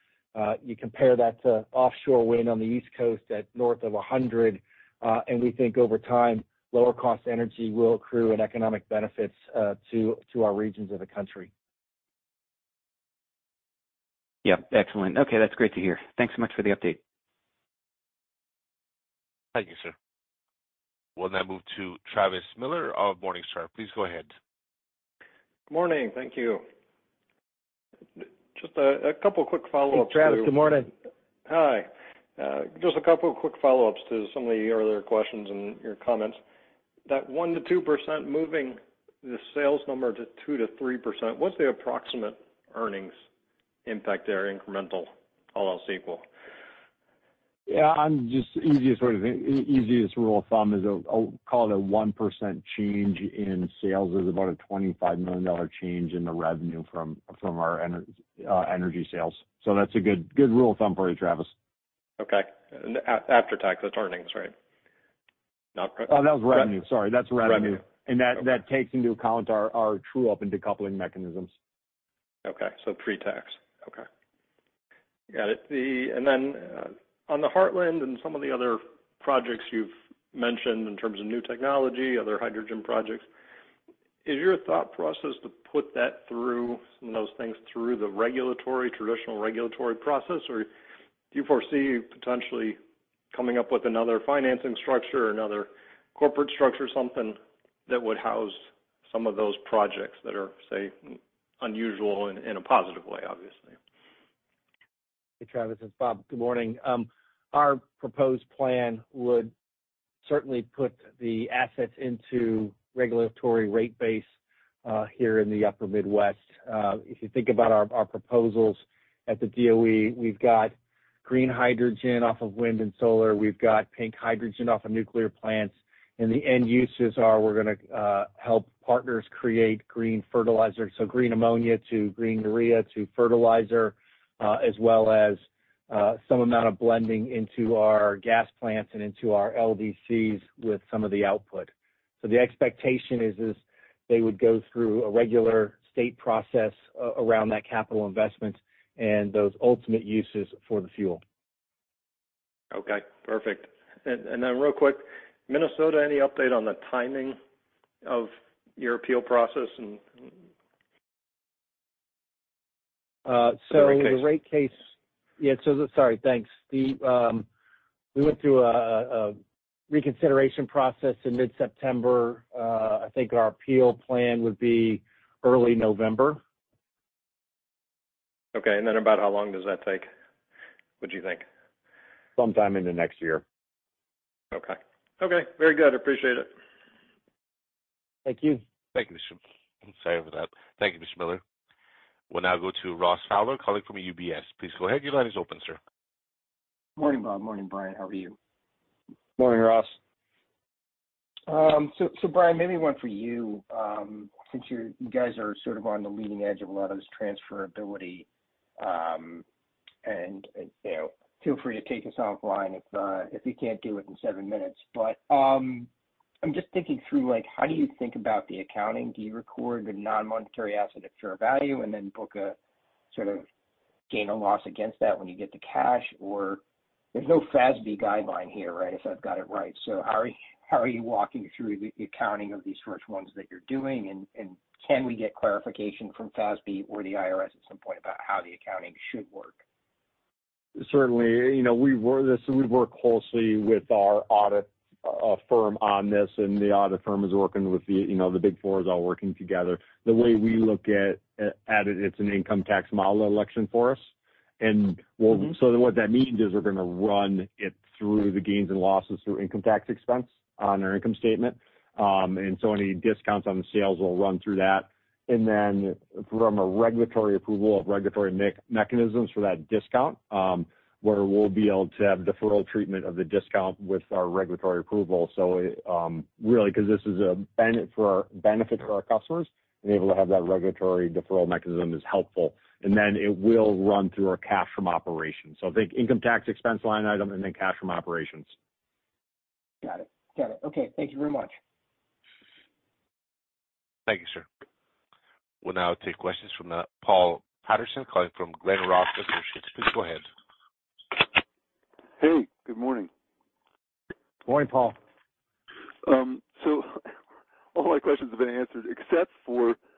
Uh, you compare that to offshore wind on the East Coast at north of $100, and we think over time, lower cost energy will accrue in economic benefits uh to to our regions of the country. Yep, excellent. Okay, that's great to hear. Thanks so much for the update. Thank you, sir. We'll now move to Travis Miller of Morningstar. Please go ahead. Good morning. Thank you. Just a couple quick follow-ups. Hey, Travis. Good morning. Hi. Uh, just a couple of quick follow-ups to some of the earlier questions and your comments. That 1%-2% moving the sales number to 2%-3%, what's the approximate earnings impact there, incremental, all else equal? Yeah, I'm just easiest way to think. easiest rule of thumb is, call it a 1% change in sales is about a $25 million change in the revenue from from our uh, energy sales. So that's a good good rule of thumb for you, Travis. Okay. After tax, that's earnings, right? Not. Oh, that was revenue. Sorry, that's revenue. Revenue. That takes into account our true-up and decoupling mechanisms. Okay. So Pre-tax. Okay. Got it. The and then uh on the Heartland and some of the other projects you've mentioned in terms of new technology, other hydrogen projects, is your thought process to put that through, some of those things through the regulatory, traditional regulatory process? Or do you foresee potentially coming up with another financing structure another corporate structure, something that would house some of those projects that are, say, unusual in a positive way, obviously? Hey, Travis, it's Bob. Good morning. Um, our proposed plan would certainly put the assets into regulatory rate base uh, here in the upper Midwest. Uh, if you think about our proposals at the DOE, we've got green hydrogen off of wind and solar. We've got pink hydrogen off of nuclear plants. And the end uses are we're gonna uh, help partners create green fertilizer, so green ammonia to green urea to fertilizer, uh, as well as uh, some amount of blending into our gas plants and into our LDCs with some of the output. So the expectation is they would go through a regular state process around that capital investment and those ultimate uses for the fuel. Okay, perfect. And and then real quick, Minnesota, any update on the timing of your appeal process and uh, The rate case. Yeah, so the sorry, thanks. The, um, We went through a reconsideration process in mid-September. Uh, I think our appeal plan would be early November. Okay. And then about how long does that take, would you think? Sometime in the next year. Okay. Okay, very good. Appreciate it. Thank you. Thank you, Mr. Sorry for that. Thank you, Mr. Miller. We'll now go to Ross Fowler calling from UBS. Please go ahead. Your line is open, sir. Morning, Bob. Morning, Brian. How are you? Morning, Ross. Um, so, Brian, maybe one for you. Um, since you guys are sort of on the leading edge of a lot of this transferability, Um, and uh, you know, feel free to take us offline if uh, you can't do it in seven minutes. But, um, I'm just thinking through, like, how do you think about the accounting? Do you record the non-monetary asset at fair value and then book a sort of gain or loss against that when you get the cash? Or there's no FASB guideline here, right? If I've got it right. How are you walking through the accounting of these first ones that you're doing? And can we get clarification from FASB or the IRS at some point about how the accounting should work? Certainly. You know, we've worked closely with our audit uh, firm on this, and the audit firm is working with the, you know, the Big Four is all working together. The way we look at it, it's an income tax model election for us. And well mm-hmm. so what that means is we're gonna run it through the gains and losses through income tax expense on our income statement. Um and so any discounts on the sales will run through that. And then from a regulatory approval of regulatory mechanisms for that discount, where we'll be able to have deferral treatment of the discount with our regulatory approval. Really, 'cause this is a benefit for our customers, being able to have that regulatory deferral mechanism is helpful. And then it will run through our cash from operations. So think income tax expense line item and then cash from operations. Got it. Okay. Thank you very much. Thank you, sir. We'll now take questions from Paul Patterson calling from Glenrock Associates. Please go ahead. Hey, good morning. Morning, Paul. Um so all my questions have been answered except for,